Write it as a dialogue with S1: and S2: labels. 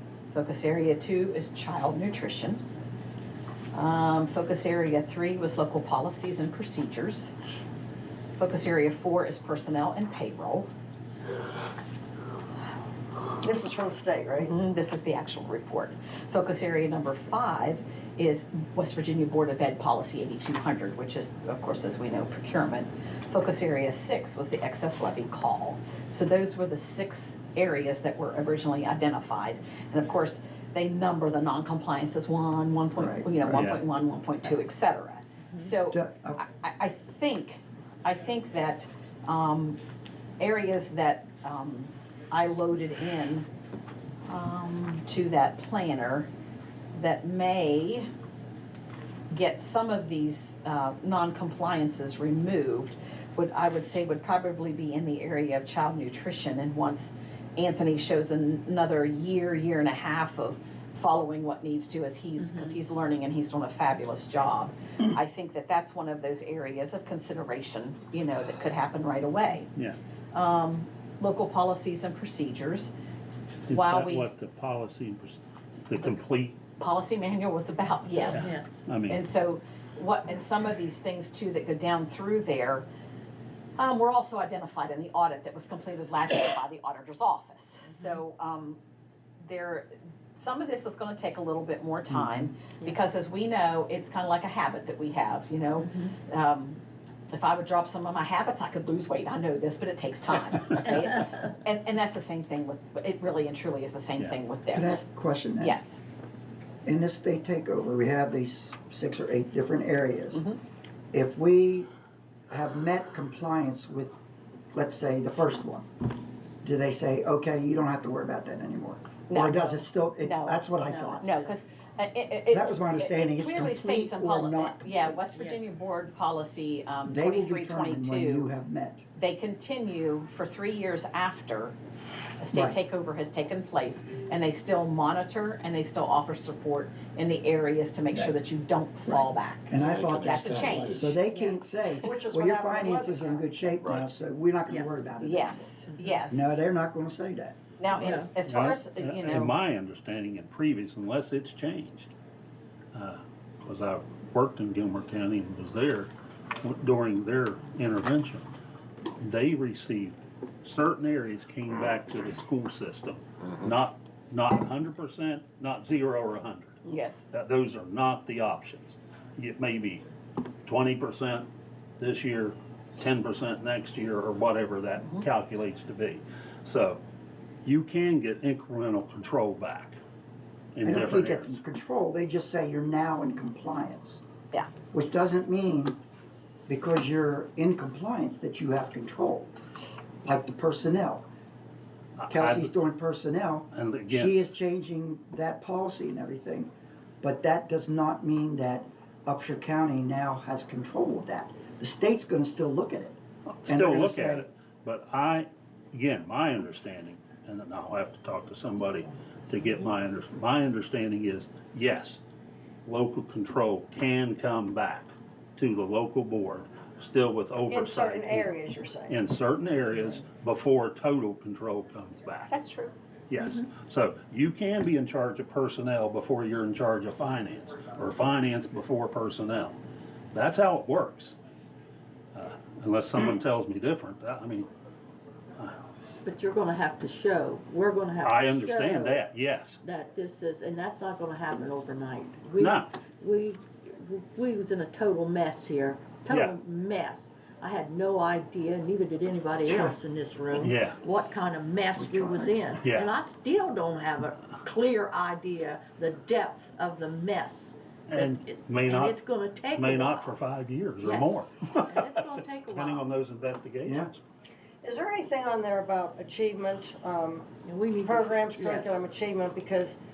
S1: Focus area two is child nutrition. Um, focus area three was local policies and procedures. Focus area four is personnel and payroll.
S2: This is from the state, right?
S3: Mm-hmm.
S1: Mm, This is the actual report. Focus area number five is West Virginia Board of Ed Policy 8200, which is, of course, as we know, procurement. Focus area six was the excess levy call. So those were the six areas that were originally identified. And of course, they number the non-compliance as one, one point,
S4: Right,
S1: you know,
S4: right.
S1: 1.1, 1.2, et cetera. So
S4: Yeah, uh,
S1: I,
S4: I-
S1: I I think, I think that um, areas that um, I loaded in um, to that planner that may get some of these uh, non-compliances removed, would, I would say would probably be in the area of child nutrition. And once Anthony shows an- another year, year and a half of following what needs to as he's, because he's learning and he's doing a fabulous job. I think that that's one of those areas of consideration, you know, that could happen right away.
S5: Yeah.
S1: Um, Local policies and procedures,
S5: Is
S1: While
S5: that
S1: we-
S5: what the policy, and pers- the complete,
S1: policy manual was about, yes.
S3: Yes.
S5: I mean,
S1: And so what, and some of these things too that go down through there, um, were also identified in the audit that was completed last year by the auditor's office.
S4: Mm-hmm.
S1: So, um, there, some of this is gonna take a little bit more
S4: Mm-hmm.
S1: time, because as we know, it's kinda like a habit that we have, you know?
S4: Mm-hmm.
S1: Um, if I would drop some of my habits, I could lose weight, I know this, but it takes time, right? And, and that's the same thing with, it really and truly is the same
S5: Yeah.
S1: thing with
S4: Can I ask
S1: this.
S4: a question then?
S1: Yes,
S4: In this state takeover, we have these six or eight different areas.
S1: Mhm.
S4: If we have met compliance with, let's say, the first one, do they say, okay, you don't have to worry about that anymore?
S1: No.
S4: Or does it still, it-
S1: No.
S4: that's what I
S3: No.
S4: thought.
S1: no, because it, it.
S4: That was my
S1: it- it
S4: understanding. It's
S1: clearly states
S4: complete
S1: in
S4: or
S1: poli-
S4: not
S1: Yeah,
S4: complete.
S1: West Virginia
S3: Yes.
S1: Board Policy, um,
S4: They will
S1: twenty-three,
S4: determine when you
S1: twenty-two,
S4: have met.
S1: they continue for three years after a state
S4: Right.
S1: takeover has taken place, and they still monitor and they still offer support in the areas to make sure
S4: Right.
S1: that you don't fall back.
S4: And I thought
S1: That's
S4: that's
S1: a
S4: how it was.
S1: change.
S4: So they can't say,
S2: Which is
S4: well,
S2: what
S4: your
S2: happened with
S4: finances are in
S2: Weathercock.
S4: good shape now, so we're not gonna
S3: Yes.
S4: worry about it.
S1: Yes, yes.
S4: No, they're not gonna say that.
S1: Now, in-
S3: Yeah.
S1: as far as,
S5: Well,
S1: you
S5: Uh, In
S1: know,
S5: my understanding and previous, unless it's changed, because I worked in Gilmer County and was there during their intervention, they received, certain areas came back to the school system, not, not hundred percent, not zero or hundred.
S1: yes,
S5: That, those are not the options. It may be twenty percent this year, ten percent next year, or whatever that
S4: Mm-hmm.
S5: calculates to be. So you can get incremental control back in
S4: And if they
S5: different
S4: get
S5: areas.
S4: control, they just say you're now in compliance.
S1: yeah,
S4: Which doesn't mean because you're in compliance that you have control, like the personnel.
S5: I- I-
S4: Kelsey's doing personnel.
S5: And again-
S4: She is changing that policy and everything, but that does not mean that Upshur County now has control of that. The state's gonna still look at it. and they're
S5: still
S4: gonna
S5: look
S4: say-
S5: at it, but I, again, my understanding, and then I'll have to talk to somebody to get my under, my understanding is, yes, local control can come back to the local board, still with
S2: In
S5: oversight.
S2: certain areas, you're saying.
S5: In certain areas before total control comes back,
S1: that's true.
S3: mm-hmm.
S5: yes. So you can be in charge of personnel before you're in charge of finance, or finance before personnel. That's how it works. Uh, Unless someone tells me different, I I mean,
S3: But you're gonna have to show, we're gonna have to show.
S5: I understand that, yes.
S3: That this is, and that's not gonna happen overnight. We-
S5: No,
S3: We, we was in a total mess here,
S5: Yeah.
S3: total mess. I had no idea, neither did anybody else in this room.
S5: Yeah.
S3: What kind of mess we was in.
S5: Yeah.
S3: And I still don't have a clear idea, the depth of the mess.
S5: and
S3: It-
S5: may
S3: and
S5: not,
S3: it's gonna take a
S5: may not for
S3: while.
S5: five years or
S3: Yes.
S5: more.
S3: And it's gonna take a
S5: Depending
S3: while.
S5: on those investigations.
S2: Is there anything on there about achievement, um,
S3: And we need to-
S2: programs,
S3: yes.
S2: curriculum, achievement? Because